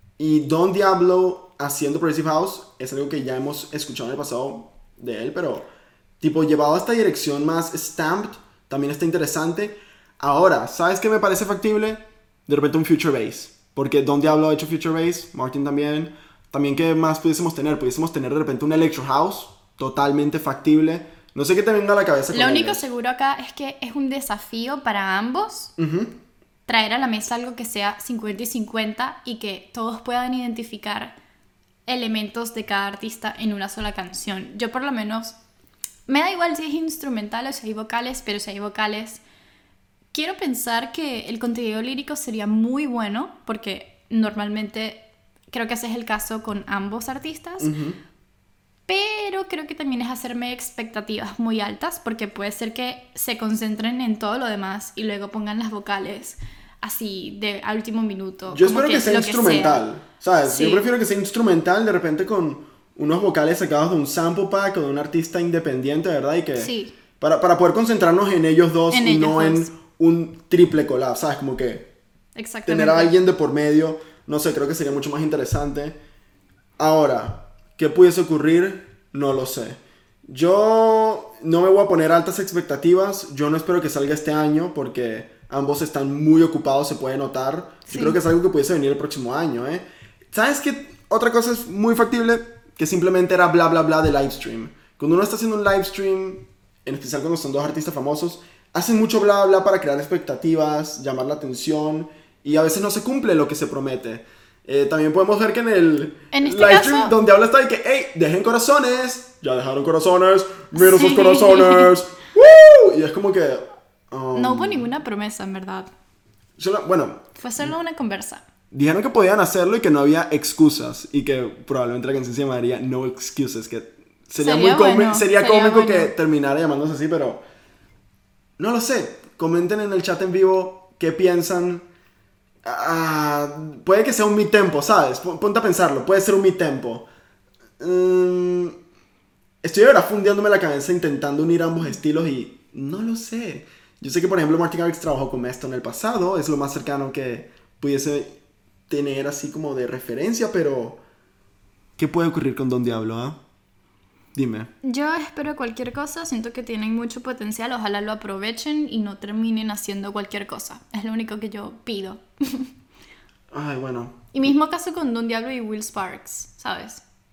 Y Don Diablo haciendo Progressive House es algo que ya hemos escuchado en el pasado de él, pero tipo llevado a esta dirección más stamped también está interesante. Ahora, ¿sabes qué me parece factible? De repente un Future Bass. Porque Don Diablo ha hecho Future Bass, Martin también. También, ¿qué más pudiésemos tener? Pudiésemos tener de repente un Electro House, totalmente factible. No sé qué te venga a la cabeza. Lo único ellos. seguro acá es que es un desafío para ambos traer a la mesa algo que sea 50 y 50 y que todos puedan identificar elementos de cada artista en una sola canción. Yo por lo menos, me da igual si es instrumental o si hay vocales, pero si hay vocales, quiero pensar que el contenido lírico sería muy bueno porque normalmente creo que ese es el caso con ambos artistas. Pero creo que también es hacerme expectativas muy altas porque puede ser que se concentren en todo lo demás y luego pongan las vocales así de al último minuto. Yo espero que, sea instrumental. ¿Sabes? Sí. Yo prefiero que sea instrumental de repente con unos vocales sacados de un sample pack o de un artista independiente, ¿verdad? Y que Sí. para, para poder concentrarnos en ellos dos En y ellos no dos. en un triple collab, ¿sabes? Como que Exactamente. tener a alguien de por medio, no sé, creo que sería mucho más interesante. Ahora, ¿qué pudiese ocurrir? No lo sé. Yo no me voy a poner altas expectativas. Yo no espero que salga este año porque ambos están muy ocupados, se puede notar. Sí. Yo creo que es algo que pudiese venir el próximo año, ¿eh? ¿Sabes qué? Otra cosa es muy factible, que simplemente era bla bla bla de live stream. Cuando uno está haciendo un live stream, en especial cuando son dos artistas famosos, hacen mucho bla bla para crear expectativas, llamar la atención y a veces no se cumple lo que se promete. Eh, también podemos ver que en el En este live caso- stream donde habla está de que, hey, dejen corazones, ya dejaron corazones, miren sus Sí. corazones, ¡Woo! y es como que... um, No hubo ninguna promesa, en verdad. solo- bueno, Fue solo una conversa. Dijeron que podían hacerlo y que no había excusas y que probablemente la canción se llamaría No Excuses, que sería, Sería muy bueno, sería sería cómico bueno. que terminara llamándose así, pero no lo sé. Comenten en el chat en vivo qué piensan. Ah, puede que sea un mi-tempo, ¿sabes? Pon- Ponte a pensarlo, puede ser un mi-tempo. Mm, estoy ahora fundiéndome la cabeza intentando unir ambos estilos y no lo sé. Yo sé que, por ejemplo, Martin Garrix trabajó con Mesto en el pasado, es lo más cercano que pudiese tener así como de referencia, pero ¿qué puede ocurrir con Don Diablo, ah? Dime. Yo espero cualquier cosa, siento que tienen mucho potencial, ojalá lo aprovechen y no terminen haciendo cualquier cosa. Es lo único que yo pido. Ay, bueno, Y mismo caso con Don Diablo y Will Sparks, ¿sabes?